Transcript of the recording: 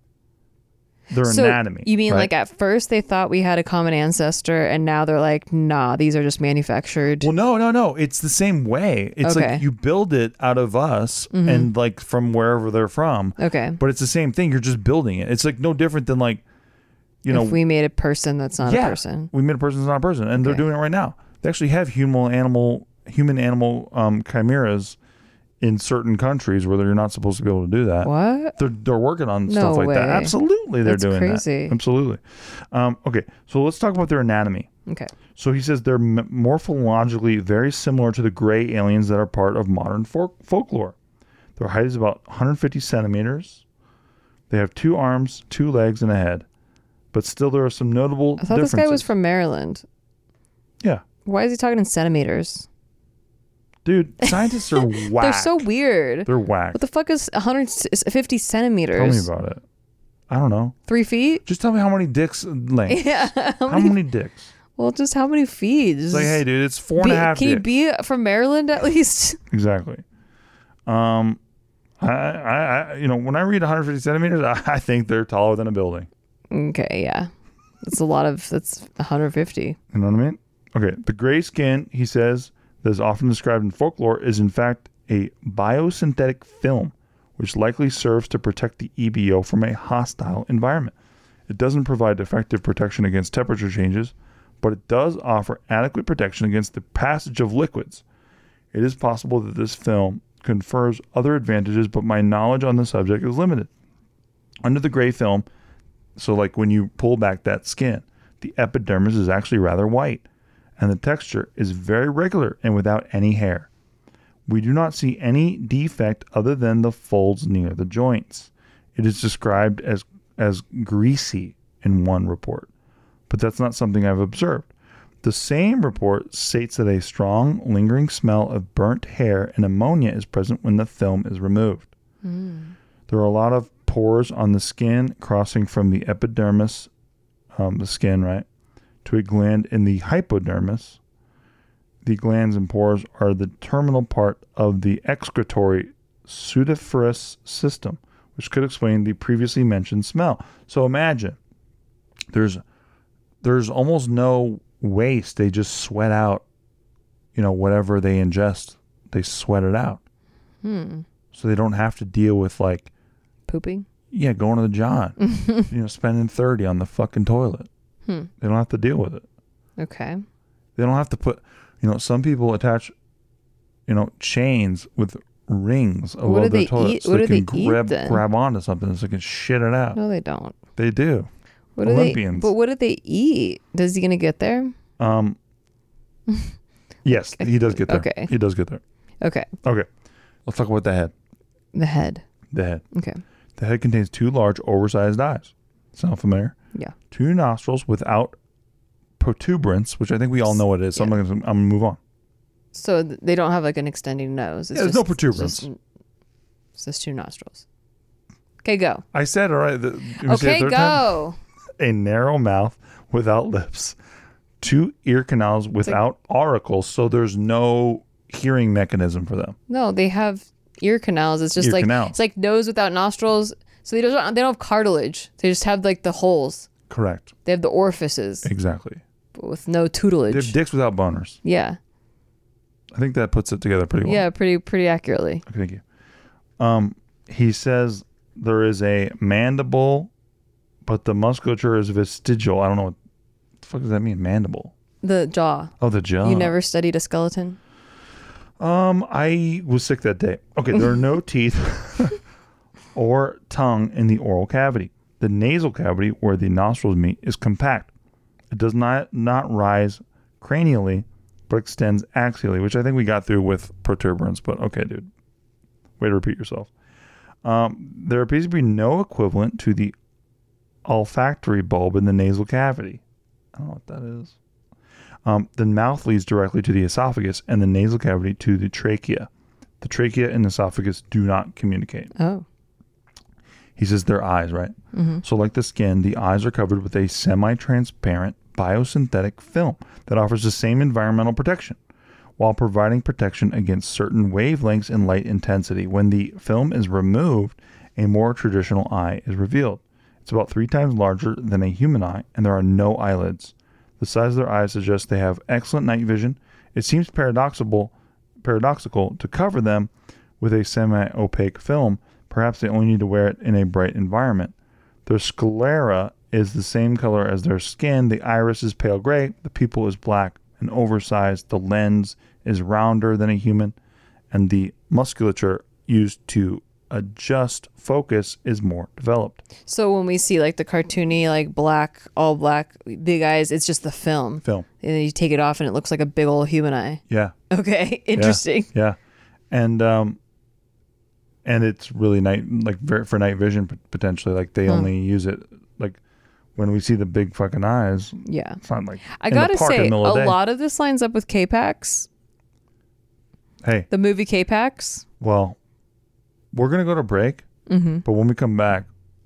their so anatomy. You mean right? like at first they thought we had a common ancestor and now they're like, nah, these are just manufactured. Well, no, no, no. It's the same way. It's Okay. Mm-hmm. like you build it out of us and like from wherever they're from, okay. but it's the same thing. You're just building it. It's like no different than like, you know, if we made a person that's not yeah, a person. We made a person that's not a person, and Okay. they're doing it right now. They actually have human animal human animal um, chimeras in certain countries where they're not supposed to be able to do that. What? They're they're working on No stuff like that. way. Absolutely, they're That's doing crazy. that. Absolutely. Um, okay, so let's talk about their anatomy. Okay. So he says they're m- morphologically very similar to the gray aliens that are part of modern folk- folklore. Their height is about 150 centimeters. They have two arms, two legs, and a head. But still, there are some notable I thought this differences. guy was from Maryland. Yeah, Why is he talking in centimeters? dude, scientists are whack. They're so weird. They're whack. What the fuck is 150 centimeters? Tell me about it. I don't know. Three feet? Just tell me how many dicks length. Yeah. how many dicks? well, just how many feet? It's like, hey, dude, it's four be, and a half. Can you dicks. be from Maryland at least? Exactly. Um, I, I, I, you know, when I read 150 centimeters, I, I think they're taller than a building. okay, yeah. That's a lot of. That's 150. You know what I mean? Okay. The gray skin, he says, that is often described in folklore, is in fact a biosynthetic film, which likely serves to protect the EBO from a hostile environment. It doesn't provide effective protection against temperature changes, but it does offer adequate protection against the passage of liquids. It is possible that this film confers other advantages, but my knowledge on the subject is limited. Under the gray film, so like when you pull back that skin, the epidermis is actually rather white, and the texture is very regular and without any hair. We do not see any defect other than the folds near the joints. It is described as as greasy in one report, but that's not something I've observed. The same report states that a strong, lingering smell of burnt hair and ammonia is present when the film is removed. There are a lot of pores on the skin crossing from the epidermis, um, the skin, right, to a gland in the hypodermis. The glands and pores are the terminal part of the excretory pseudiferous system, which could explain the previously mentioned smell. So imagine there's there's almost no waste. They just sweat out, you know, whatever they ingest, they sweat it out. So they don't have to deal with like Pooping? yeah, going to the John. you know, spending thirty on the fucking toilet. Hmm. They don't have to deal with it. Okay. They don't have to put. You know, some people attach, you know, chains with rings above What do their they toilet eat- so what they do can they eat grab then? grab onto something so they can shit it out. No, they don't. They do. What Olympians. Do they, but what do they eat? Does he gonna get there? Um Yes, he does get there. Okay. He does get there. Okay, Okay. Let's talk about the head. the head. The head. Okay, The head contains two large oversized eyes. Sound familiar? yeah. Two nostrils without protuberance, which I think we all know what it is. So I'm gonna I'm gonna move on. So th- they don't have like an extending nose. It's Yeah, there's just, no It's protuberance. just, it's just two nostrils. Okay, go. I said all right. The, you wanna say it Okay, a third time? go. a narrow mouth without lips, two ear canals without auricles, so there's no hearing mechanism for them. No, they have ear canals. It's just Ear like canals. it's like nose without nostrils. So they don't they don't have cartilage. They just have like the holes. Correct. They have the orifices, Exactly. but with no They have tutelage. dicks without boners. yeah, I think that puts it together pretty well. yeah, pretty pretty accurately. Okay, thank you. Um, he says there is a mandible, but the musculature is vestigial. I don't know what the fuck does that mean. Mandible. The jaw. Oh, the jaw. You never studied a skeleton. Um, I was sick that day. Okay, there are no teeth or tongue in the oral cavity. The nasal cavity, where the nostrils meet, is compact. It does not not rise cranially, but extends axially, which I think we got through with protuberance. But okay, dude, way to repeat yourself. Um, there appears to be no equivalent to the olfactory bulb in the nasal cavity. I don't know what that is. Um, the mouth leads directly to the esophagus and the nasal cavity to the trachea. The trachea and esophagus do not communicate. Oh, He says their eyes, right? So, like the skin, the eyes are covered with a semi transparent biosynthetic film that offers the same environmental protection while providing protection against certain wavelengths and light intensity. When the film is removed, a more traditional eye is revealed. It's about three times larger than a human eye, and there are no eyelids. The size of their eyes suggests they have excellent night vision. It seems paradoxical, paradoxical to cover them with a semi opaque film. Perhaps they only need to wear it in a bright environment. Their sclera is the same color as their skin. The iris is pale gray. The pupil is black and oversized. The lens is rounder than a human. And the musculature used to adjust focus is more developed. so when we see like the cartoony, like black, all black, big eyes, it's just the film, Film. and then you take it off, and it looks like a big old human eye. Yeah. Okay, interesting. Yeah, and um, and it's really night like ver- for night vision pot- potentially. Like they only use it like when we see the big fucking eyes. Yeah, It's not like I in the gotta park in the say, a middle of the day. lot of this lines up with K-Pax, Hey, the movie K-Pax. well, we're gonna go to break, Mm-hmm. but when we come back,